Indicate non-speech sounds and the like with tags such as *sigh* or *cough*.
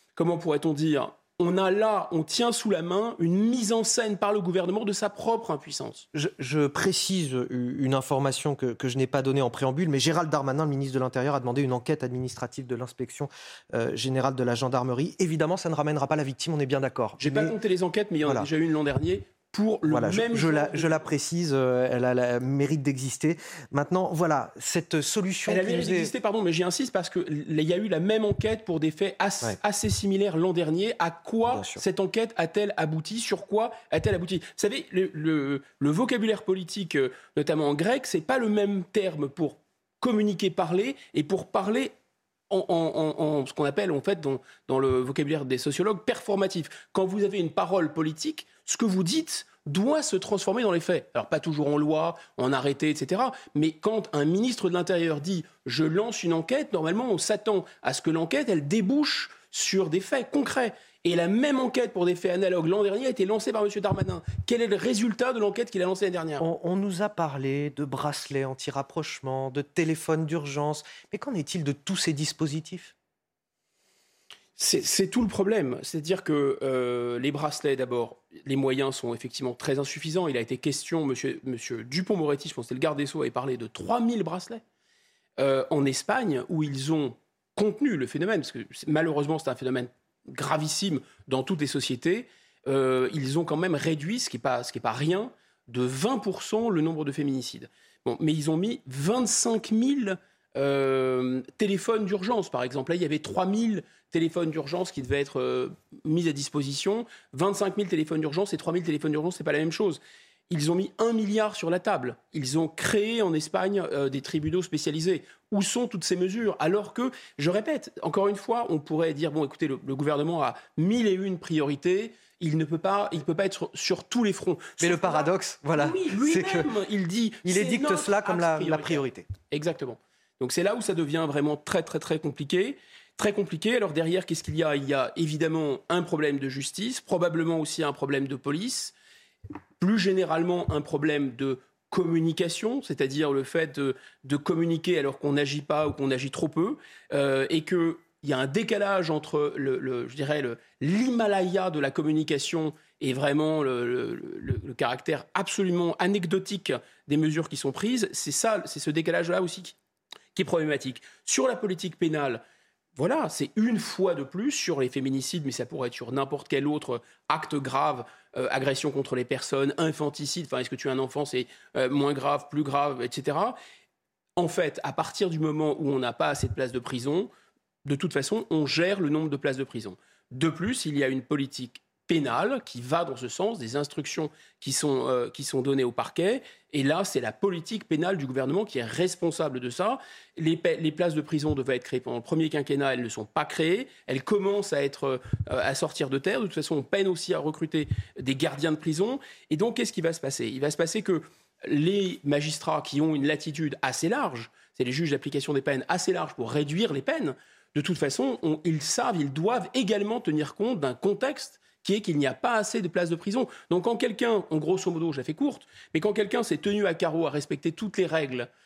comment pourrait-on dire, on a là, on tient sous la main une mise en scène par le gouvernement de sa propre impuissance. Je, précise une information que, je n'ai pas donnée en préambule, mais Gérald Darmanin, le ministre de l'Intérieur, a demandé une enquête administrative de l'inspection euh, générale de la gendarmerie. Évidemment, ça ne ramènera pas la victime, on est bien d'accord. J'ai n'ai pas compté les enquêtes, mais il y en a déjà eu une l'an dernier pour le voilà, même je, je, la, précise, euh, elle a le mérite d'exister. Maintenant, voilà, cette solution. Elle a le mérite d'exister, pardon, mais j'y insiste parce qu'il y a eu la même enquête pour des faits assez similaires l'an dernier. À quoi cette enquête a-t-elle abouti? Sur quoi a-t-elle abouti? Vous savez, le, vocabulaire politique, euh, notamment en grec, c'est pas le même terme pour communiquer, parler, et pour parler en, ce qu'on appelle en fait dans, dans, le vocabulaire des sociologues performatif. Quand vous avez une parole politique, ce que vous dites doit se transformer dans les faits. Alors pas toujours en loi, en arrêté, etc. Mais quand un ministre de l'Intérieur dit je lance une enquête, normalement on s'attend à ce que l'enquête, elle débouche sur des faits concrets. Et la même enquête pour des faits analogues l'an dernier a été lancée par M. Darmanin. Quel est le résultat de l'enquête qu'il a lancée l'année dernière? On, nous a parlé de bracelets anti-rapprochement, de téléphones d'urgence. Mais qu'en est-il de tous ces dispositifs? C'est tout le problème. C'est-à-dire que euh, les bracelets, d'abord, les moyens sont effectivement très insuffisants. Il a été question, monsieur, monsieur Dupont-Moretti, je pense que le garde des Sceaux, avait parlé de 3000 bracelets euh, en Espagne, où ils ont contenu le phénomène, parce que malheureusement c'est un phénomène gravissime dans toutes les sociétés, euh, ils ont quand même réduit, ce qui n'est pas, pas rien, de 20% le nombre de féminicides. Bon, mais ils ont mis 25 000 euh, téléphones d'urgence, par exemple. Là, il y avait 3 000 téléphones d'urgence qui devaient être euh, mis à disposition. 25 000 téléphones d'urgence et 3 000 téléphones d'urgence, ce n'est pas la même chose. Ils ont mis un milliard sur la table. Ils ont créé en Espagne euh, des tribunaux spécialisés. Où sont toutes ces mesures? Alors que, je répète, encore une fois, on pourrait dire bon, écoutez, le, gouvernement a mille et une priorités. Il ne peut pas, il peut pas être sur, tous les fronts. Mais le paradoxe, voilà, *laughs* c'est que il dit, il édicte cela comme la, la priorité. Exactement. Donc c'est là où ça devient vraiment très très très compliqué. Très compliqué. Alors derrière, qu'est-ce qu'il y a? Il y a évidemment un problème de justice, probablement aussi un problème de police, plus généralement un problème de communication, c'est-à-dire le fait de, communiquer alors qu'on n'agit pas ou qu'on agit trop peu, euh, et qu'il y a un décalage entre le, je dirais l'Himalaya de la communication et vraiment le, caractère absolument anecdotique des mesures qui sont prises. C'est ça, c'est ce décalage-là aussi qui, qui est problématique. Sur la politique pénale, voilà, c'est une fois de plus sur les féminicides, mais ça pourrait être sur n'importe quel autre acte grave, euh, agression contre les personnes, infanticide, enfin est-ce que tu as un enfant, c'est euh, moins grave, plus grave, etc. En fait, à partir du moment où on n'a pas assez de places de prison, de toute façon, on gère le nombre de places de prison. De plus, il y a une politique pénale qui va dans ce sens, des instructions qui sont, euh, qui sont données au parquet. Et là, c'est la politique pénale du gouvernement qui est responsable de ça. Les, places de prison devaient être créées pendant le premier quinquennat, elles ne sont pas créées. Elles commencent à, être, euh, à sortir de terre. De toute façon, on peine aussi à recruter des gardiens de prison. Et donc, qu'est-ce qui va se passer? Il va se passer que les magistrats qui ont une latitude assez large, c'est les juges d'application des peines assez larges pour réduire les peines, de toute façon, ils savent, ils doivent également tenir compte d'un contexte qui est qu'il n'y a pas assez de places de prison. Donc quand quelqu'un, en grosso modo, je la fais courte, mais quand quelqu'un s'est tenu à carreau à respecter toutes les règles,